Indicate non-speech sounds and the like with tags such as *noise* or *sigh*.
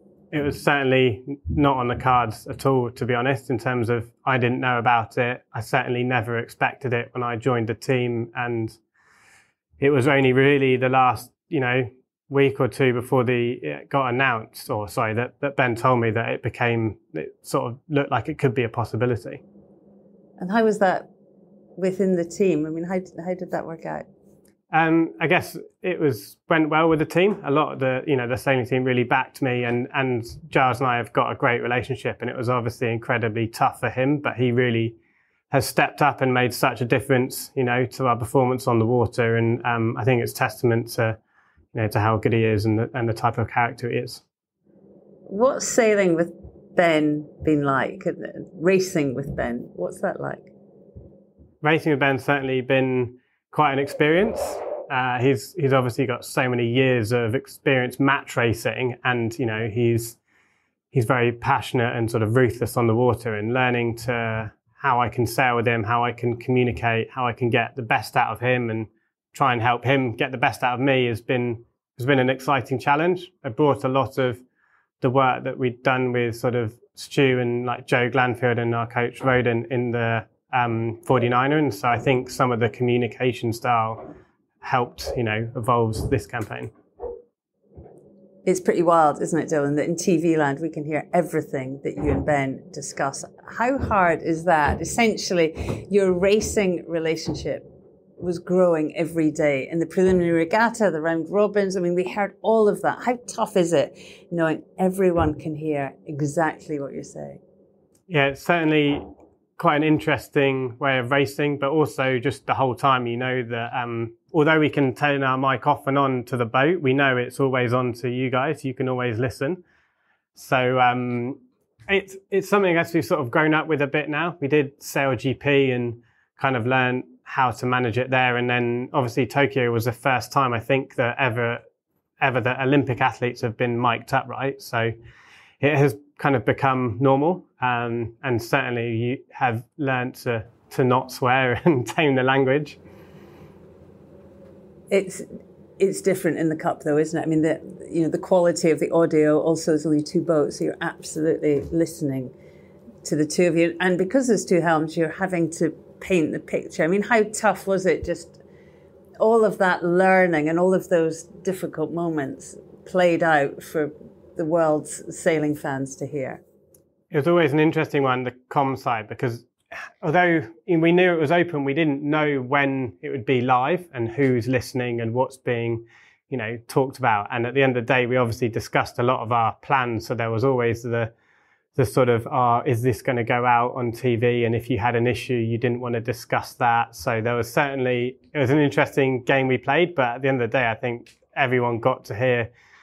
It was certainly not on the cards at all, to be honest. In terms of I didn't know about it. I certainly never expected it when I joined the team, and it was only really the last you know week or two before the it got announced, or sorry, that, that Ben told me that it became it sort of looked like it could be a possibility. And how was that within the team? I mean, how, how did that work out? Um, I guess it was went well with the team. A lot of the you know the sailing team really backed me, and and Giles and I have got a great relationship, and it was obviously incredibly tough for him, but he really has stepped up and made such a difference, you know, to our performance on the water, and um, I think it's testament to you know to how good he is and the, and the type of character he is. What's sailing with Ben been like? Racing with Ben, what's that like? Racing with Ben certainly been quite an experience. Uh, he's he's obviously got so many years of experience match racing, and you know he's he's very passionate and sort of ruthless on the water, and learning to how I can sail with him, how I can communicate, how I can get the best out of him, and try and help him get the best out of me has been has been an exciting challenge. It brought a lot of the work that we'd done with sort of Stu and like Joe Glanfield and our coach Roden in the um, 49er. And so I think some of the communication style helped, you know, evolves this campaign. It's pretty wild, isn't it, Dylan, that in TV land we can hear everything that you and Ben discuss. How hard is that? Essentially, your racing relationship was growing every day in the preliminary regatta, the round robins. I mean, we heard all of that. How tough is it knowing everyone can hear exactly what you're saying? Yeah, it's certainly quite an interesting way of racing, but also just the whole time you know that um, although we can turn our mic off and on to the boat, we know it's always on to you guys. You can always listen. So um, it's it's something guess we've sort of grown up with a bit now. We did SailGP and kind of learn how to manage it there. And then obviously Tokyo was the first time I think that ever ever that Olympic athletes have been mic'd up, right? So it has kind of become normal. Um, and certainly you have learned to, to not swear *laughs* and tame the language. It's it's different in the cup though, isn't it? I mean the you know the quality of the audio also is only two boats, so you're absolutely listening to the two of you. And because there's two helms, you're having to paint the picture. I mean, how tough was it just all of that learning and all of those difficult moments played out for the world's sailing fans to hear? It was always an interesting one, the com side, because although we knew it was open, we didn't know when it would be live and who's listening and what's being, you know, talked about. And at the end of the day, we obviously discussed a lot of our plans. So there was always the the sort of, uh, is this going to go out on TV? And if you had an issue, you didn't want to discuss that. So there was certainly, it was an interesting game we played. But at the end of the day, I think everyone got to hear